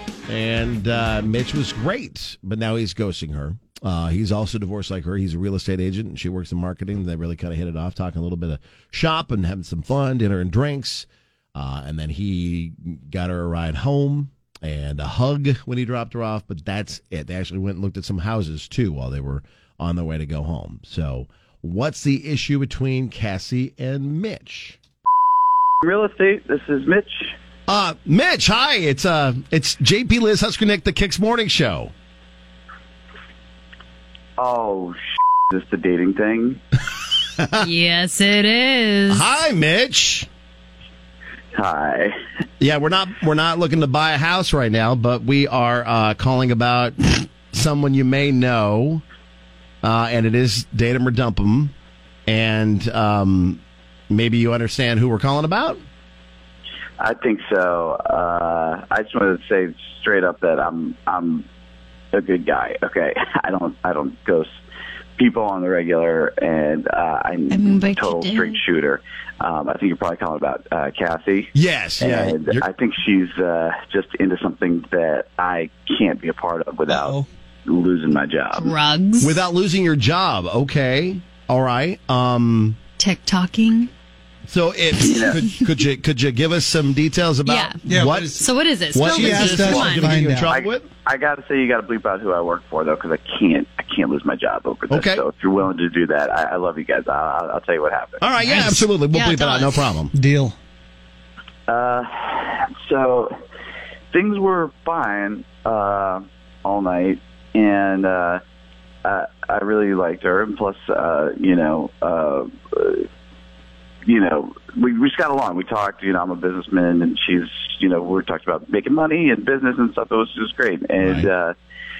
And uh, Mitch was great, but now he's ghosting her. Uh, he's also divorced like her. He's a real estate agent and she works in marketing. They really kind of hit it off, talking a little bit of shop and having some fun, dinner and drinks. Uh, and then he got her a ride home and a hug when he dropped her off, but that's it. They actually went and looked at some houses too while they were on their way to go home. So, what's the issue between Cassie and Mitch? Real estate, this is Mitch. Uh, Mitch, hi. It's uh, it's JP Liz Husker Nick, the Kicks Morning Show. Oh, sh- is this the dating thing? yes, it is. Uh-huh. Hi, Mitch. Hi. Yeah, we're not we're not looking to buy a house right now, but we are uh, calling about someone you may know, uh, and it is date 'em or dump 'em, and um, maybe you understand who we're calling about. I think so. Uh, I just wanted to say straight up that I'm I'm a good guy. Okay, I don't I don't ghost people on the regular, and uh, I'm I mean, but a you total do. straight shooter. Um, I think you're probably calling about uh, Cassie. Yes, yeah, And you're- I think she's uh, just into something that I can't be a part of without Uh-oh. losing my job. Drugs. without losing your job. Okay, all right. Um, TikToking. so it could, could you could you give us some details about Yeah. Yeah, what what is- So what is it? what Spill she the asked tea. us Come to on. is getting you in Find out. trouble I, with? I gotta say, you gotta bleep out who I work for though, because I can't, I can't lose my job over this. Okay. So if you're willing to do that, I, I love you guys. I, I'll, I'll tell you what happened. All right, yeah, absolutely. We'll Yeah, bleep it tell out, no us. problem. Deal. So things were fine uh, all night, and uh, I, I really liked her. And plus, uh, you know, uh, uh, you know, we, we just got along. We talked. You know, I'm a businessman, and she's, you know, we talked about making money and business and stuff. It was just great. And Right. uh,